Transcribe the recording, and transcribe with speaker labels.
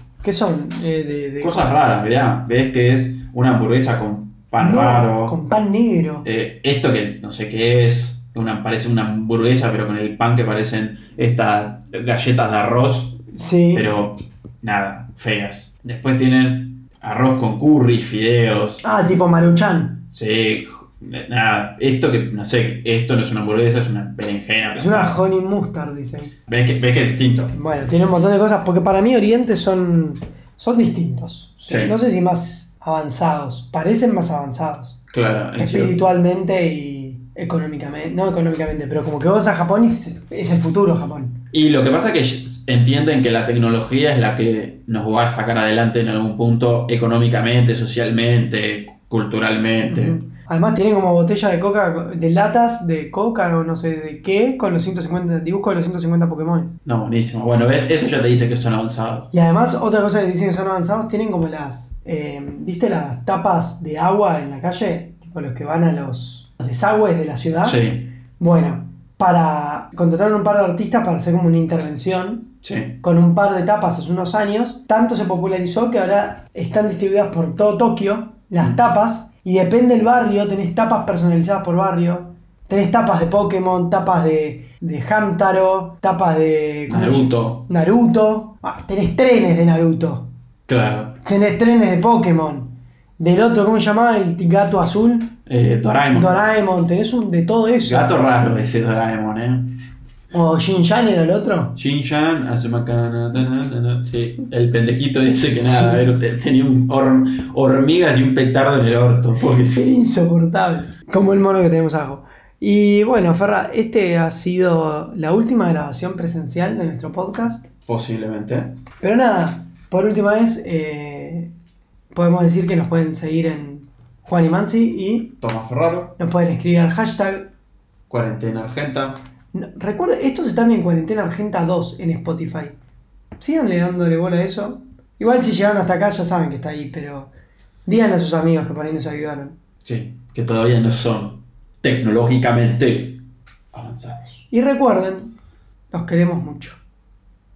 Speaker 1: ¿Qué son? Eh, de, de-
Speaker 2: cosas raras, mirá. Ves que es una hamburguesa con pan
Speaker 1: No,
Speaker 2: raro.
Speaker 1: Con pan negro.
Speaker 2: Eh, esto que no sé qué es. Una, parece una hamburguesa, pero con el pan que parecen estas galletas de arroz.
Speaker 1: sí.
Speaker 2: Pero nada, feas. Después tienen arroz con curry, fideos.
Speaker 1: Ah, tipo Maruchan.
Speaker 2: Sí, nada. Esto que no sé, esto no es una hamburguesa, es una berenjena.
Speaker 1: Es una honey mustard, dicen.
Speaker 2: ¿Ves que, ves que es distinto.
Speaker 1: Bueno, tiene un montón de cosas, porque para mí Oriente son, son distintos.
Speaker 2: Sí.
Speaker 1: No sé si más avanzados. Parecen más avanzados.
Speaker 2: Claro, en serio.
Speaker 1: espiritualmente y económicamente, no económicamente, pero como que vos a Japón y es, es el futuro Japón.
Speaker 2: Y lo que pasa es que entienden que la tecnología es la que nos va a sacar adelante en algún punto económicamente, socialmente, culturalmente.
Speaker 1: Ujú. Además tienen como botella de coca, de latas de coca o no sé de qué, con los 150 dibujos de los 150 Pokémon.
Speaker 2: No, buenísimo. Bueno, ¿ves? eso ya te dice que son avanzados.
Speaker 1: Y además otra cosa que dicen que son avanzados, tienen como las, eh, viste las tapas de agua en la calle, tipo los que van a los desagües de la ciudad.
Speaker 2: Sí,
Speaker 1: Bueno, para contrataron un par de artistas para hacer como una intervención
Speaker 2: sí.
Speaker 1: con un par de tapas hace unos años, tanto se popularizó que ahora están distribuidas por todo Tokio
Speaker 2: Mm.
Speaker 1: las tapas y depende del barrio, tenés tapas personalizadas por barrio, tenés tapas de Pokémon, tapas de, de Hamtaro, tapas de ¿cómo se llama?
Speaker 2: Naruto,
Speaker 1: Naruto. Ah, tenés trenes de Naruto,
Speaker 2: claro.
Speaker 1: tenés trenes de Pokémon, del otro, ¿cómo se llamaba? El gato azul,
Speaker 2: Eh, Doraemon.
Speaker 1: Doraemon, tenés un de todo eso.
Speaker 2: Gato raro ese Doraemon, ¿eh?
Speaker 1: ¿O Shin Yan era el otro?
Speaker 2: Shin-Chan hace macana, ta, na, ta, na. Sí, el pendejito ese que nada, era- te- tenía un horm- hormigas y un petardo en el orto. Porque
Speaker 1: Era insoportable. Como el mono que tenemos abajo. Y bueno, Ferra, este ha sido la última grabación presencial de nuestro podcast.
Speaker 2: posiblemente.
Speaker 1: Pero nada, por última vez, eh, podemos decir que nos pueden seguir en Juan y Mansi y
Speaker 2: Tomás Ferraro,
Speaker 1: nos pueden escribir al hashtag.
Speaker 2: Cuarentena Argenta.
Speaker 1: No, recuerden, estos están en Cuarentena Argenta 2 en Spotify. Síganle dándole bola a eso. Igual si llegaron hasta acá ya saben que está ahí, pero díganle a sus amigos que por ahí nos ayudaron.
Speaker 2: Sí, que todavía no son tecnológicamente avanzados.
Speaker 1: Y recuerden, los queremos mucho.